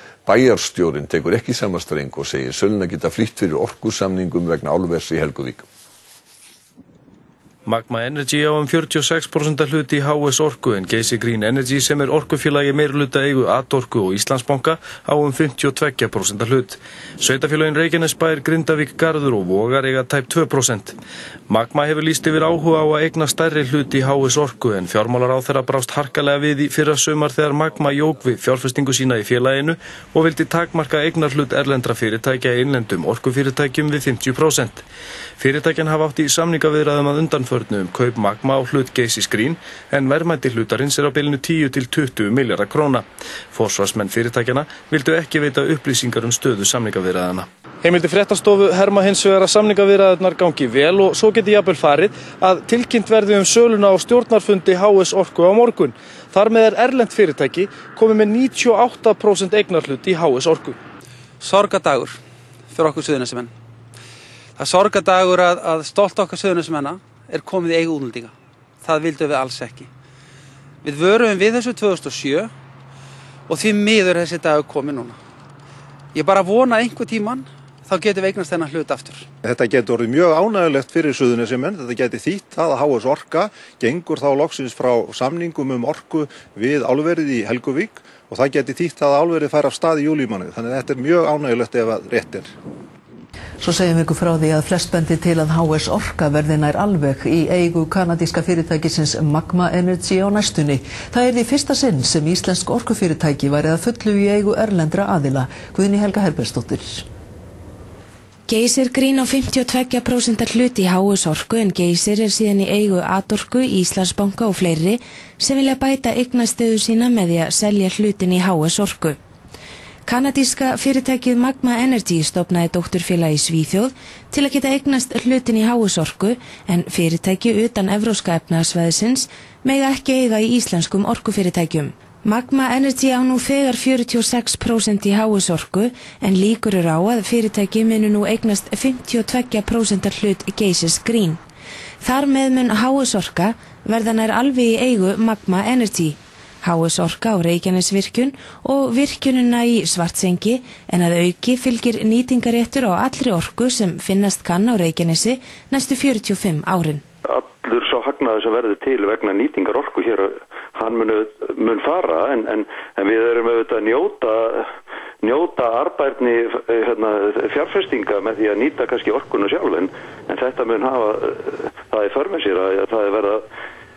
Bæjarstjórinn tekur ekki samastreng og segir söluna geta flýtt fyrir orkusamningum vegna álvers í Helguvík. Magma Energy á um 46% hlut í HS Orku en Geysi Green Energy sem er orkufélagi meirluta eigu Atorku og Íslandsbanka á um 52% hlut. Sveitafélagin Reykjanesbær, Grindavík, Garður og Vogar eiga tæp 2%. Magma hefur líst yfir áhuga á að eigna stærri hlut í HS Orku en fjármálar á þeirra brást harkalega við í fyrra sömar þegar Magma jók við fjárfestingu sína í félaginu og vildi takmarka eignar hlut erlendra fyrirtækja innlendum orkufyrirtækjum við 50%. Fyrirtækjan hafa átt í samningaviðraðum að undanförnu um kaup magma á hlut Geysi Skrín en verðmætti hlutarins er á bylunu 10 til 20 miljardar króna. Forsvarsmenn fyrirtækjana vildu ekki veita upplýsingar um stöðu samningaviðraðana. Heimildi fréttastofu herma hins vegar að samningaviðraðunar gangi vel og svo geti jafnvel farið að tilkynnt verði um söluna á stjórnarfundi HS Orku á morgun. Þar með er Erlend fyrirtæki komið með 98% eignarhlut í HS Orku. Sorgadagur fyrir okkur suðunismenn. Það er sorgadagur að, að stolt okkar söðunismenna er komið í eigu útlendinga. Það vildum við alls ekki. Við vörum við þessu 2007 og því miður þessi dagur komið núna. Ég bara vona einhver tíman þá getum við eignast þennan hlut aftur. Þetta getur orðið mjög ánægulegt fyrir suðunesimenn. Þetta getur þýtt að HS Orka gengur þá loksins frá samningum um orku við álverið í Helguvík og það getur þýtt að álverið fær af stað í júlímanið. Þannig að þetta er mjög ánægulegt ef að rétt er. Svo segjum ykkur frá því að flest bendi til að HS Orka verði nær alveg í eigu kanadíska fyrirtækisins Magma Energy á næstunni. Það er því fyrsta sinn sem íslensk orkufyrirtæki væri að fullu í eigu erlendra aðila. Guðni Helga Herbersdóttir. Geysir grín á 52% hluti í HS Orku en Geysir er síðan í eigu Atorku, Íslandsbanka og fleiri sem vilja bæta eignastöðu sína með því að selja hlutin í HS Orku. Kanadíska fyrirtækið Magma Energy stopnaði dótturfélag í Svíþjóð til að geta eignast hlutin í háusorku en fyrirtæki utan evróska efnaðsvæðisins mega ekki eiga í íslenskum orkufyrirtækjum. Magma Energy á nú þegar 46% í háusorku en líkur eru á að fyrirtæki munu nú eignast 52% hlut Geysis Green. Þar með mun háusorka verðan er alveg í eigu Magma Energy. HS Orka á Reykjanesvirkjun og virkjununa í Svartsengi en að auki fylgir nýtingaréttur á allri orku sem finnast kann á Reykjanesi næstu 45 árin. Allur svo hagnaði sem verður til vegna nýtingar orku hér, hann mun, mun fara en, en, en við erum auðvitað að njóta njóta arbærni hérna, fjárfestinga með því að nýta kannski orkunu sjálf en, en þetta mun hafa það í förmið sér að það er verið að